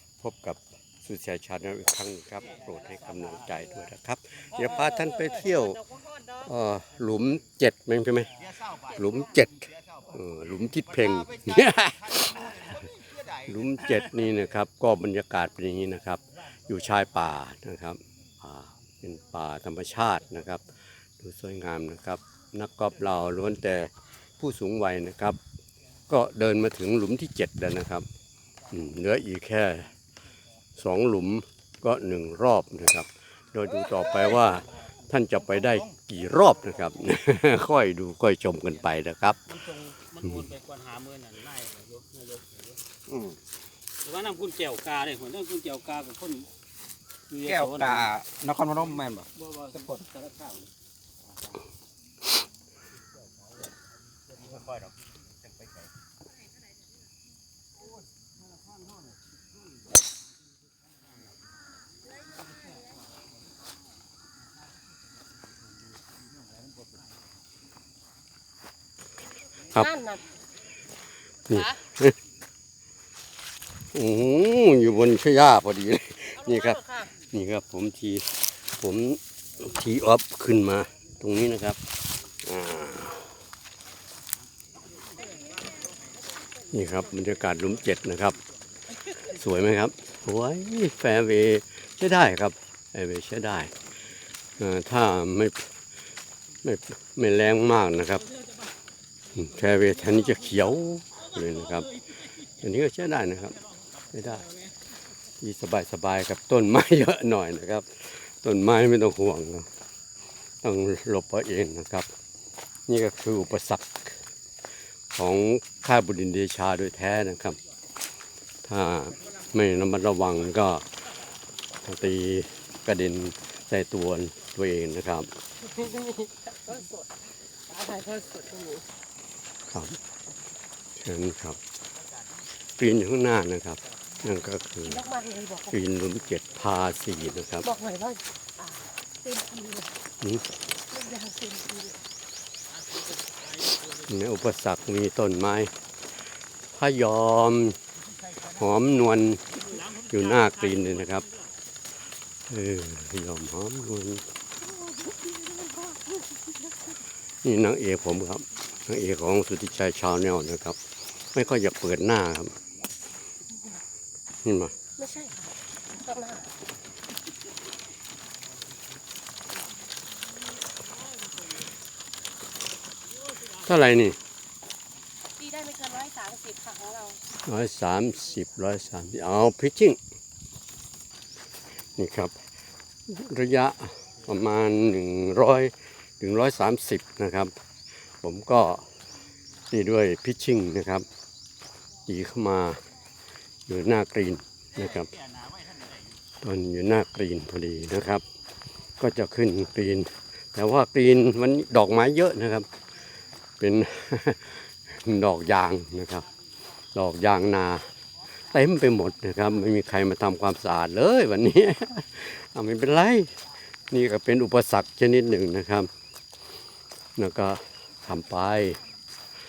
พบกับสุชัยชาแนลอีกครั้งครับ โปรดให้กำลังใจด้วยนะครับเดี๋ยวพาท่านไปเที่ยวเอ่อหลุมเจ็ดมั้งใช่ไหมหลุมเจ็ดเออหลุมทิศเพ่ง หลุมเจ็ดนี่นะครับ ก็บรรยากาศเป็นอย่างนี้นะครับ อยู่ชายป่านะครับป่าเป็นป่าธรรมชาตินะครับ ดูสวยงามนะครับ นักกอล์ฟเราล้วนแต่ผู้สูงวัยนะครับ ก็เดินมาถึงหลุมที่เจ็ดแล้วนะครับ เหลืออีกแค่สองหลุมก็หนึ่งรอบนะครับ โดยดูต่อไปว่าท่านจะไปได้กี่รอบนะครับ ค่อยดูค่อยชมกันไปนะครับมันตรงมันวนไปกวนหามือนั่นไล่ยกยกยกอืมแต่ว่าน้ำกุญแจวกาเลยคนน้ำกุญแจวกากับคนแก้วกานครพนมแม่นบ่บ่บ่สะกดสารคาม ครับ นั่นน่ะนี่ขาโอ้โหอยู่บนชย่าพอดีเลย เอาลงนี่ครับ มาเถอะะนี่ครับผมทีผมทีออฟขึ้นมาตรงนี้นะครับอ่านี่ครับบรรยากาศหลุมเจ็ดนะครับ สวยไหมครับสวยแฟร์เวย์ใช้ได้ครับแฟร์เวย์ใช้ได้เอ่อถ้าไม่ไม่ไม่แรงมากนะครับ แฟร์เวท่านี้จะเขียวเลยนะครับ อันนี้ก็ใช้ได้นะครับใช้ได้ที่สบายๆกับต้นไม้เยอะหน่อยนะครับ ต้นไม้ไม่ต้องห่วงนะต้องหลบเอาเองนะครับ นี่ก็คืออุปสรรคของค่าบุรินเดชาโดยแท้นะครับ ถ้าไม่ระมัดระวังก็ตีกระเด็นใส่ตัวตัวเองนะครับต้นสดขาถ่ายทอดสดตรงนี้ ครับ เชิญครับกรีนอยู่ข้างหน้านะครับนั่นก็คือมากมากเลยบอกกรีนหลุมเจ็ดพาสี่นะครับ บอกหน่อยว่าอ่าเต็มทีเลยอืมลูกยางเต็มทีเลยในอุปสรรคมีต้นไม้พะยอมหอมนวลอยู่หน้ากรีนเลยนะครับเออพะยอมหอมนวลนี่นางเอกผมครับ นางเอกของสุทธิชัยชาวแนวนะครับ ไม่ค่อยอยากเปิดหน้าครับนี่มาไม่ใช่ค่ะข้างหน้าเท่าไหร่นี่ตีได้ไม่เกินร้อยสามสิบค่ะของเราร้อยสามสิบร้อยสามสิบเอาพิชชิ่งนี่ครับ ระยะประมาณหนึ่งร้อยถึงร้อยสามสิบนะครับ ผมก็ตีด้วยพิชชิ่งนะครับตีเข้ามาอยู่หน้ากรีนนะครับ ตอนอยู่หน้ากรีนพอดีนะครับ ก็จะขึ้นกรีน แต่ว่ากรีนมันดอกไม้เยอะนะครับ เป็นดอกยางนะครับ ดอกยางนาเต็มไปหมดนะครับ ไม่มีใครมาทำความสะอาดเลยวันนี้เอาไม่เป็นไร นี่ก็เป็นอุปสรรคชนิดหนึ่งนะครับ แล้วก็ ทำไป